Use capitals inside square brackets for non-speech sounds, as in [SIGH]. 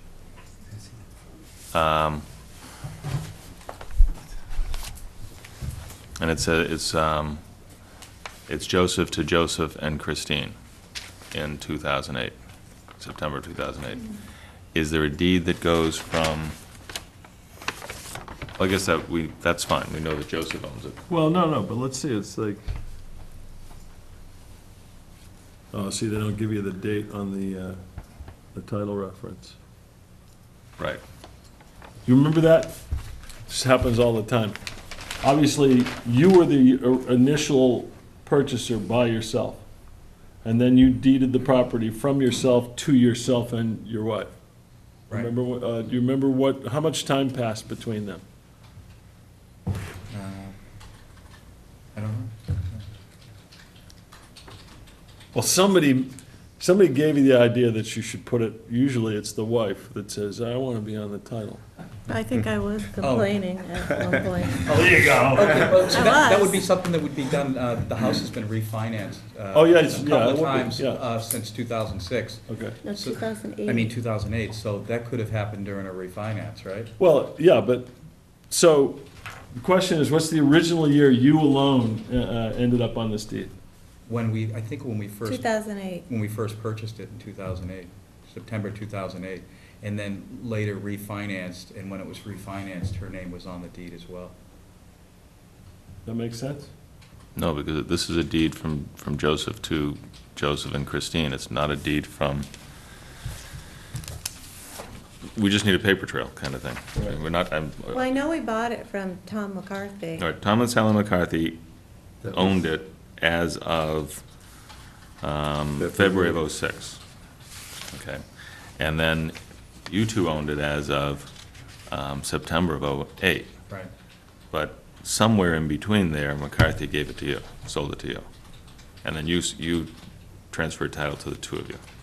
Um, And it's, a it's, um, it's Joseph to Joseph and Christine in 2008, September 2008. Is there a deed that goes from, I guess that we, that's fine, we know that Joseph owns it. Well, no, no, but let's see, it's like, oh, see, they don't give you the date on the, uh, the title reference. Right. You remember that? This happens all the time. Obviously, you were the o- initial purchaser by yourself, and then you deeded the property from yourself to yourself and your wife. Right. Remember, what- uh, do you remember what, how much time passed between them? Uh, I don't know. Well, somebody, somebody gave you the idea that you should put it, usually it's the wife that says, I want to be on the title. I think [LAUGHS] I was Oh. complaining at one point. Oh, there you go. Okay, well, so that, that would be was. something that would be done, uh, the house has been refinanced. uh, Oh, yeah, it's- A yeah, it couple would of be, times, yeah. uh, since two thousand six. Okay. No, So- 2008. I mean, two thousand eight, so that could have happened during a refinance, right? Well, yeah, but, so, the question is, what's the original year you alone uh, uh, ended up on this deed? When we, I think when we first, 2008. when we first purchased it in two thousand eight, September two thousand eight, and then later refinanced, and when it was refinanced, her name was on the deed as well. That makes sense? No, because this is a deed from, from Joseph to Joseph and Christine. It's not a deed from, we just need a paper trail kind of thing. Right. We're not, I'm, Well, I know we bought it from Tom McCarthy. all right, Thomas Helen McCarthy owned it as of um, February of '06. Okay. And then you two owned it as of um, September of '08. Right. But somewhere in between there, McCarthy gave it to you, sold it to you. And then you, s- you transferred title to the two of you.